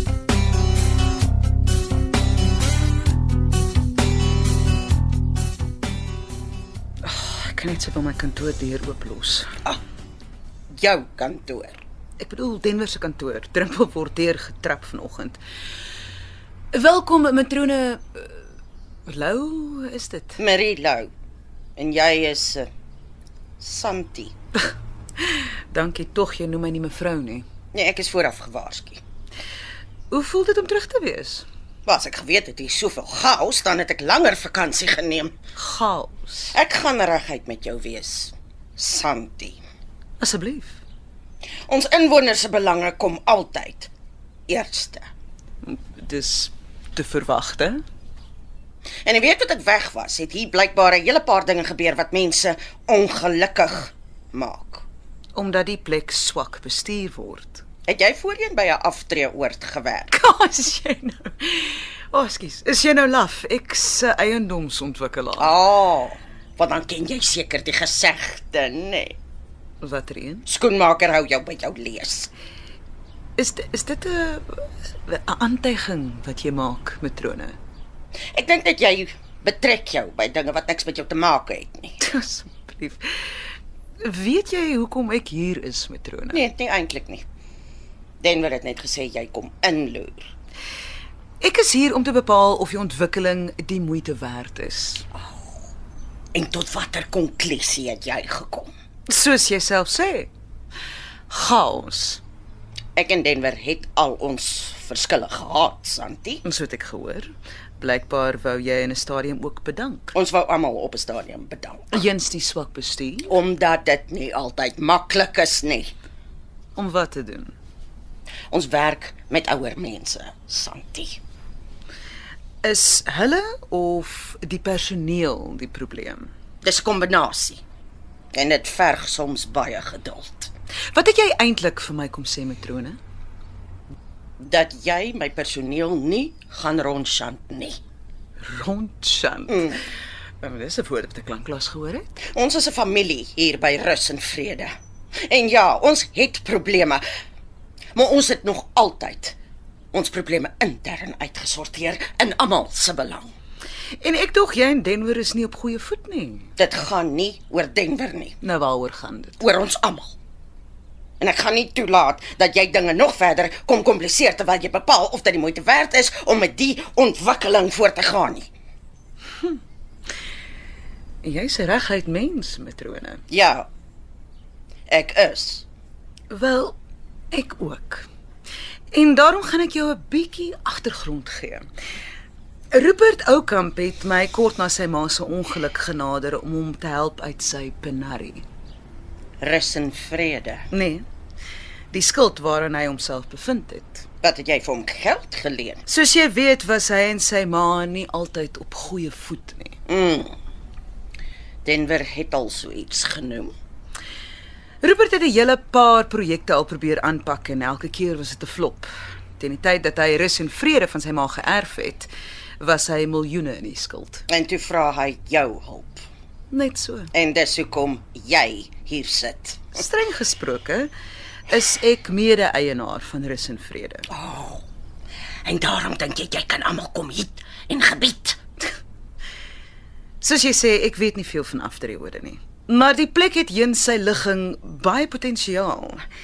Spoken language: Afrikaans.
Ek kan net so by my kantoor deur ooplos. Jou kantoor. Ek bedoel Denver se kantoor, drempel word deur getrap vanoggend. Welkom matrone eh, Lou, is dit? Marie Lou. En jy is uh, Santi. Dankie tog jy noem my nie mevrou nie. Nee, ek is vooraf gewaarsku. Hoe voel dit om terug te wees? Was ek geweet het hier soveel chaos, dan het ek langer vakansie geneem. Chaos. Ek gaan reguit met jou wees. Santi. Asseblief. Ons inwoners se belange kom altyd eerste. Dis te verwagte. En jy weet wat ek weg was, het hier blykbaar 'n hele paar dinge gebeur wat mense ongelukkig maak. Omdat die plek swak bestuur word. Het jy voorheen by 'n aftreeoord gewerk? Kaas jy nou. O, oh, skus. Is jy nou laf? Ek se eiendomsontwikkelaar. Ja, oh, want dan ken jy seker die gesegde, nê. Nee. Watter er een? Skoenmaker hou jou by jou lees. Is di- is dit 'n 'n aantuiging wat jy maak, matrone? Ek dink dat jy betrek jou by dinge wat niks met jou te maak het nie. Asseblief. Weet jy hoekom ek hier is, matrone? Nee, nie eintlik nie. Denver het net gesê jy kom inloer. Ek is hier om te bepaal of die ontwikkeling die moeite werd is. En tot watter konklusie het jy gekom? Soos jy self sê. Chaos, Ek en Denver het al ons verskille gehad, Santi. ons het ek gehoor. Blykbaar wou jy in 'n stadium ook bedank. Ons wou almal op 'n stadium bedank Jens die swak bestuur omdat dit nie altyd maklik is nie. om wat te doen. Ons werk met ouer mense, Santi. Is hulle of die personeel die probleem? Dis 'n kombinasie. En dit verg soms baie geduld. Wat het jy eintlik vir my kom sê matrone? Dat jy my personeel nie gaan rondchant nie. Rondchant. Mm. Dis 'n woord wat ek lanklaas gehoor het. Ons is 'n familie hier by Rus en Vrede. En ja, ons het probleme. Maar ons het nog altyd ons probleme intern uitgesorteer in almal se belang. En ek dog jy en Denver is nie op goeie voet nie. Dit gaan nie oor Denver nie, Nou waaroor gaan dit? oor ons almal. En ek gaan nie toelaat dat jy dinge nog verder kom kompliseer terwyl jy bepaal of dit die moeite werd is om met die ontwikkeling voort te gaan nie. Jy's 'n reguit mens, matrone. Ja. Ek is. Wel, ek ook. En daarom gaan ek jou 'n bietjie agtergrond gee. Rupert Oukamp het my kort na sy ma se ongeluk genader om hom te help uit sy penarie. Rus en Vrede. Nee. Die skuld waarin hy homself bevind het. Wat het jy vir hom geld geleen? Soos jy weet, was hy en sy ma nie altyd op goeie voet nie. Hmm. Denver het al so iets genoem. Rupert het 'n hele paar projekte al probeer aanpak en elke keer was dit 'n flop. Teen die tyd dat hy rus en vrede van sy ma geërf het, was hy miljoene in die skuld. En toe vra hy jou hulp. Net so. En dis hoekom jy hier sit. Streng gesproke is ek mede-eienaar van Rus en Vrede. En daarom dink jy jy kan almal kom hit en gebied. Soos jy sê, ek weet nie veel van afdrieorde nie. Maar die plek het heen sy ligging baie potensiaal.